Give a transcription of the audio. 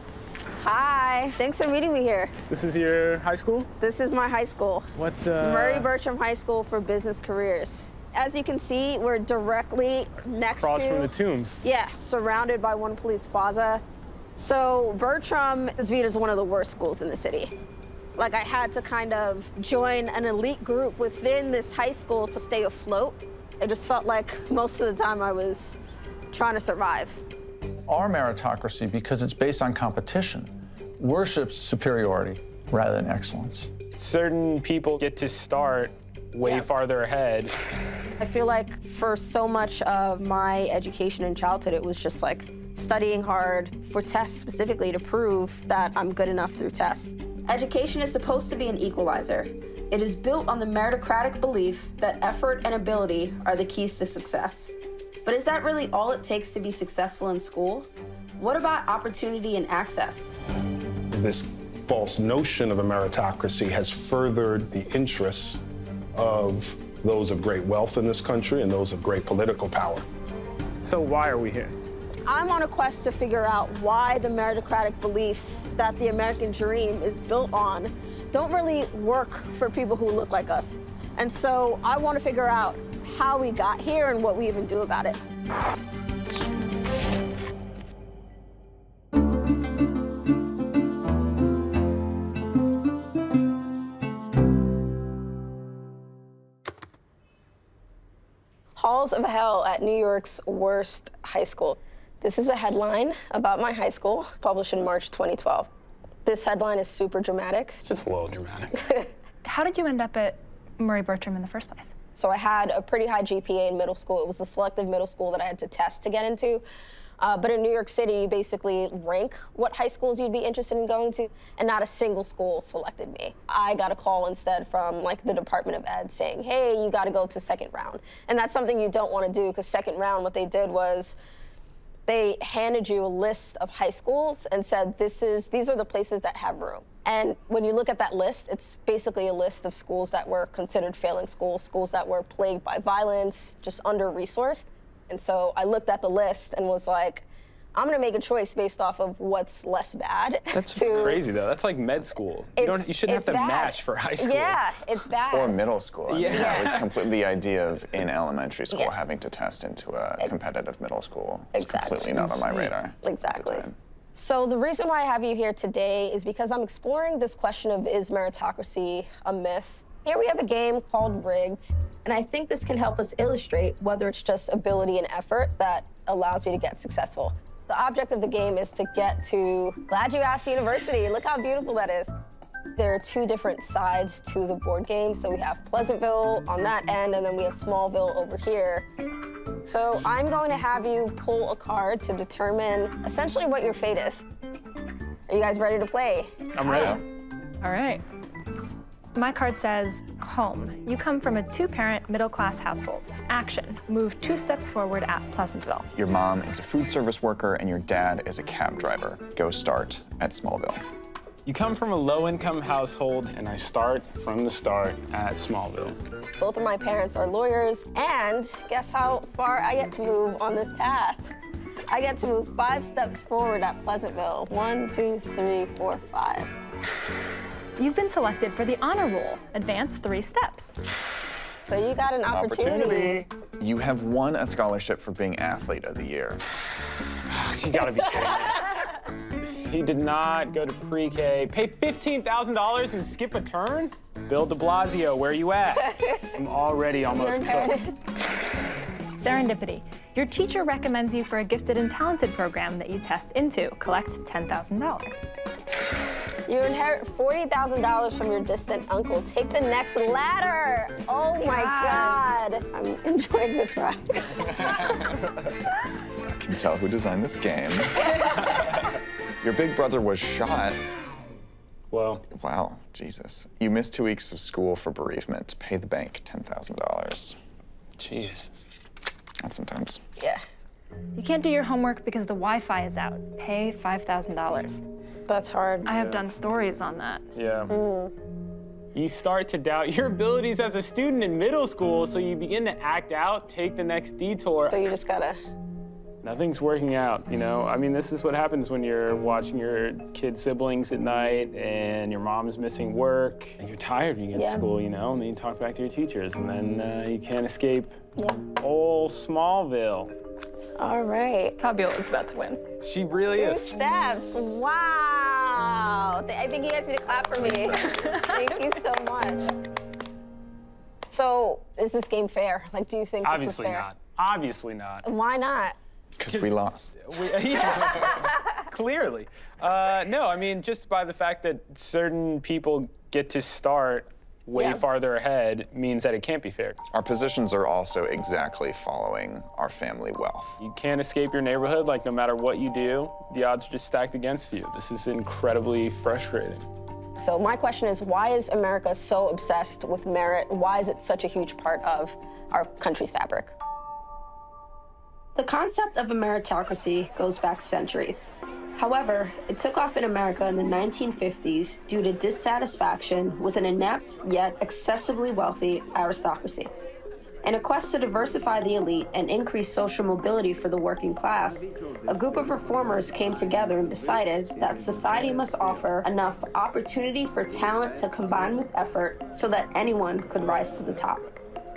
Hi, thanks for meeting me here. this is your high school? This is my high school, What, uh... Murry Bergtraum High School for Business Careers. As you can see, we're directly next Across to from the tombs. Yeah, surrounded by One Police Plaza. So Bergtraum is viewed as one of the worst schools in the city. Like I had to kind of join an elite group within this high school to stay afloat. It just felt like most of the time I was trying to survive. Our meritocracy, because it's based on competition, worships superiority rather than excellence. Certain people get to start way Yeah. farther ahead. I feel like for so much of my education in childhood, it was just like studying hard for tests specifically to prove that I'm good enough through tests. Education is supposed to be an equalizer. It is built on the meritocratic belief that effort and ability are the keys to success. But is that really all it takes to be successful in school? What about opportunity and access? This false notion of a meritocracy has furthered the interests of those of great wealth in this country and those of great political power. So why are we here? I'm on a quest to figure out why the meritocratic beliefs that the American dream is built on don't really work for people who look like us. And so I want to figure out how we got here and what we even do about it. Halls of Hell at New York's worst high school. This is a headline about my high school, published in March 2012. This headline is super dramatic. Just a little dramatic. How did you end up at Murry Bergtraum in the first place? So I had a pretty high GPA in middle school. It was the selective middle school that I had to test to get into. Uh, but in New York City, you basically rank what high schools you'd be interested in going to, and not a single school selected me. I got a call instead from like the Department of Ed saying, "Hey, you got to go to second round," and that's something you don't want to do because second round, what they did was they handed you a list of high schools and said this is these are the places that have room and when you look at that list it's basically a list of schools that were considered failing schools schools that were plagued by violence just under resourced and so i looked at the list and was like i'm going to make a choice based off of what's less bad That's just crazy, though. That's like med school. You, don't, you shouldn't have to bad. match for high school. yeah it's bad Or middle school. I mean, Yeah. that was completely the idea of in elementary school Yeah. having to test into a competitive middle school. was Exactly. completely not on my mm-hmm. radar. at the Exactly. So the reason why I have you here today is because I'm exploring this question of is meritocracy a myth? Here we have a game called Rigged, and I think this can help us illustrate whether it's just ability and effort that allows you to get successful. The object of the game is to get to Glad You Asked University. Look how beautiful that is. There are two different sides to the board game. So we have Pleasantville on that end, and then we have Smallville over here. So I'm going to have you pull a card to determine essentially what your fate is. Are you guys ready to play? I'm ready. All right. My card says home. You come from a two parent middle class household. Action. Move two steps forward at Pleasantville. Your mom is a food service worker and your dad is a cab driver. Go start at Smallville. You come from a low-income household, and I start from the start at Smallville. Both of my parents are lawyers, and guess how far I get to move on this path? I get to move five steps forward at Pleasantville. One, two, three, four, five. You've been selected for the honor roll. Advance three steps. So you got an opportunity. You have won a scholarship for being athlete of the year. You gotta be kidding me. He did not go to pre-K, pay $15,000 and skip a turn? Bill de Blasio, where are you at? I'm already almost You're cooked. Serendipity. Your teacher recommends you for a gifted and talented program that you test into. Collect $10,000. You inherit $40,000 from your distant uncle. Take the next ladder. Oh my God. I'm enjoying this ride. I can tell who designed this game. Your big brother was shot. Well, Wow, Jesus. You missed two weeks of school for bereavement. Pay the bank $10,000. jeez. That's intense. yeah, You can't do your homework because the Wi Fi is out. Pay $5,000. that's hard. I have done stories on that. Yeah. Mm. You start to doubt your abilities as a student in middle school, so you begin to act out, take the next detour. So you just gotta Nothing's working out, you know? I mean, this is what happens when you're watching your kid siblings at night and your mom's missing work and you're tired when you get Yeah. to school, you know? And then you talk back to your teachers and then uh, you can't escape Yeah. old Smallville. All right. Fabiola is about to win. She really Two is. steps. Wow. I think you guys need to clap for me. Thank you so much. So, is this game fair? Like, do you think Obviously this was fair? Obviously not. Obviously not. Why not? Because we lost. We, yeah, clearly. Uh, no, I mean, just by the fact that certain people get to start way Yeah. farther ahead means that it can't be fair. Our positions are also exactly following our family wealth. You can't escape your neighborhood, like, no matter what you do, the odds are just stacked against you. This is incredibly frustrating. So, my question is why is America so obsessed with merit? Why is it such a huge part of our country's fabric? The concept of a meritocracy goes back centuries. However, it took off in America in the 1950s due to dissatisfaction with an inept yet excessively wealthy aristocracy. In a quest to diversify the elite and increase social mobility for the working class, a group of reformers came together and decided that society must offer enough opportunity for talent to combine with effort so that anyone could rise to the top.